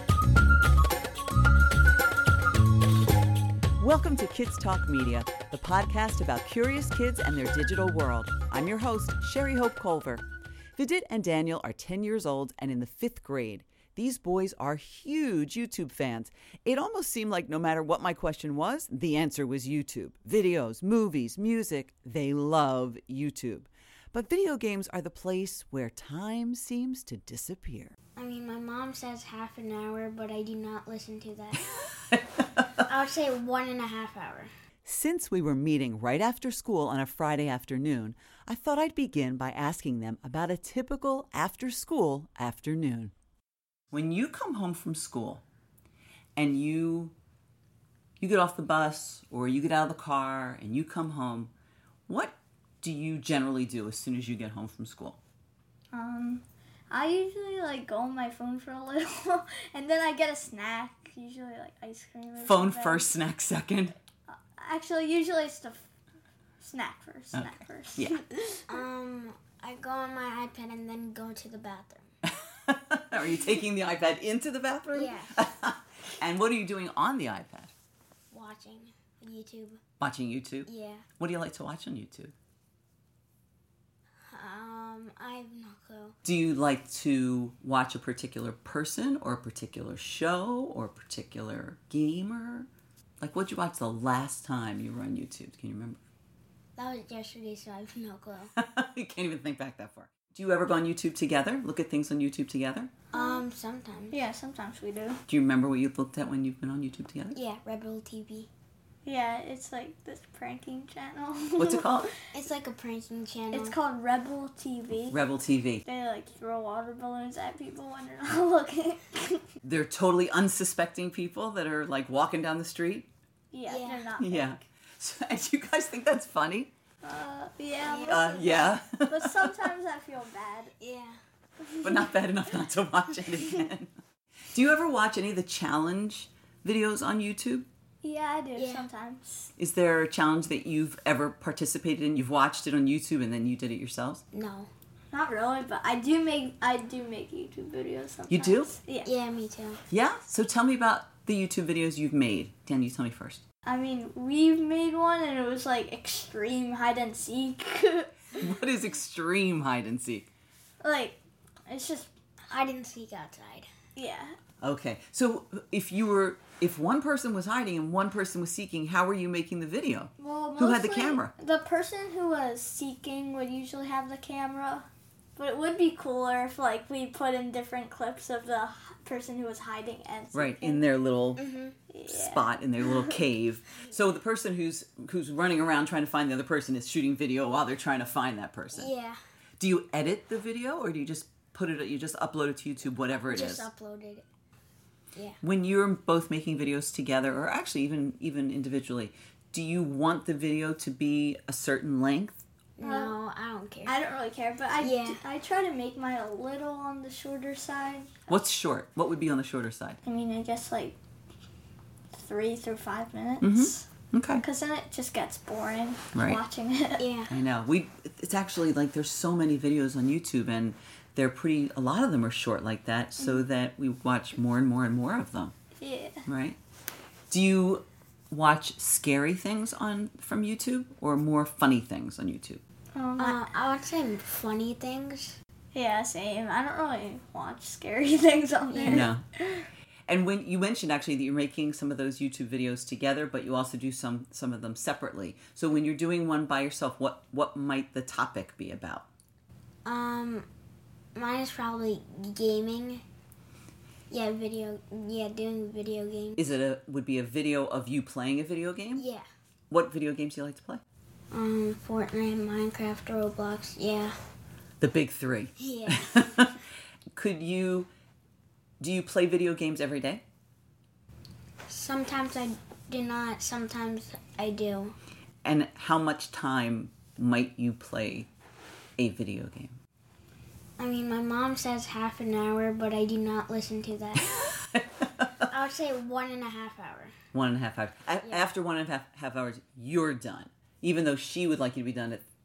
Welcome to Kids Talk Media, the podcast about curious kids and their digital world. I'm your host, Sherry Hope Culver. Vidit and Daniel are 10 years old and in the fifth grade. These boys are huge YouTube fans. It almost seemed like no matter what my question was, the answer was YouTube. Videos, movies, music, they love YouTube. But video games are the place where time seems to disappear. I mean, my mom says half an hour, but I do not listen to that. I would say one and a half hour. Since we were meeting right after school on a Friday afternoon, I thought I'd begin by asking them about a typical after school afternoon. When you come home from school and you you get off the bus or you get out of the car and you come home, what do you generally do as soon as you get home from school? Um, I usually like go on my phone for a little, and then I get a snack. Usually like ice cream. Or Phone something. first, snack second. Actually, usually it's the f- snack first. Snack Okay. first. Yeah. Um, I go on my iPad and then go to the bathroom. are you taking the iPad into the bathroom? Yeah. and what are you doing on the iPad? Watching YouTube. Watching YouTube? Yeah. What do you like to watch on YouTube? Um, I have no clue. Do you like to watch a particular person or a particular show or a particular gamer? Like, what'd you watch the last time you were on YouTube? Can you remember? That was yesterday, so I have no clue. you can't even think back that far. Do you ever go on YouTube together? Look at things on YouTube together? Um, sometimes. Yeah. Sometimes we do. Do you remember what you've looked at when you've been on YouTube together? Yeah, Rebel TV. Yeah, it's like this pranking channel. What's it called? It's like a pranking channel. It's called Rebel TV. Rebel TV. they like throw water balloons at people when they're not looking. They're totally unsuspecting people that are like walking down the street. yeah, Yeah. they're not. Yeah. fake. So, and you guys think that's funny? Uh, yeah. but- Uh, yeah. but sometimes I feel bad. yeah. but not bad enough not to watch it again. Do you ever watch any of the challenge videos on YouTube? Yeah, I do Yeah. sometimes. Is there a challenge that you've ever participated in? You've watched it on YouTube and then you did it yourselves? No. Not really, but I do make I do make YouTube videos sometimes. You do? Yeah. Yeah, me too. Yeah? So tell me about the YouTube videos you've made. Dan, you tell me first. I mean, we've made one and it was like extreme hide and seek. What is extreme hide and seek? like, it's just I didn't seek outside. yeah. Okay. So if you were if one person was hiding and one person was seeking, how were you making the video? Well, Who had the mostly camera? The person who was seeking would usually have the camera, but it would be cooler if like we put in different clips of the h- person who was hiding and Right, seeking. in their little Yeah. spot in their little cave. So the person who's who's running around trying to find the other person is shooting video while they're trying to find that person. Yeah. Do you edit the video or do you just put it you just upload it to YouTube whatever it is? Just uploaded it. when you're both making videos together or actually even even individually, do you want the video to be a certain length? No, I don't care. I don't really care, but I Yeah. d- I try to make mine a little on the shorter side. What's short? What would be on the shorter side? I mean, I guess like three through five minutes. Okay. Because then it just gets boring Mm-hmm. Right. watching it. yeah. I know. We it's actually like there's so many videos on YouTube and they're pretty a lot of them are short like that so that we watch more and more and more of them. Yeah. Right. Do you watch scary things on from YouTube or more funny things on YouTube? Um, Uh, I would say funny things. yeah, same. I don't really watch scary things on there. No. And when you mentioned actually that you're making some of those YouTube videos together, but you also do some some of them separately. So when you're doing one by yourself, what what might the topic be about? Um, mine is probably gaming. Yeah, video. Yeah, doing video games. Is it a would be a video of you playing a video game? Yeah. What video games do you like to play? Um, Fortnite, Minecraft, Roblox. Yeah. The big 3. Yeah. Could you do you play video games every day? sometimes I do not. Sometimes I do. And how much time might you play a video game? I mean, my mom says half an hour, but I do not listen to that. I would say one and a half hour. one and a half hours. A- After one and a half, half hours, you're done. Even though she would like you to be done at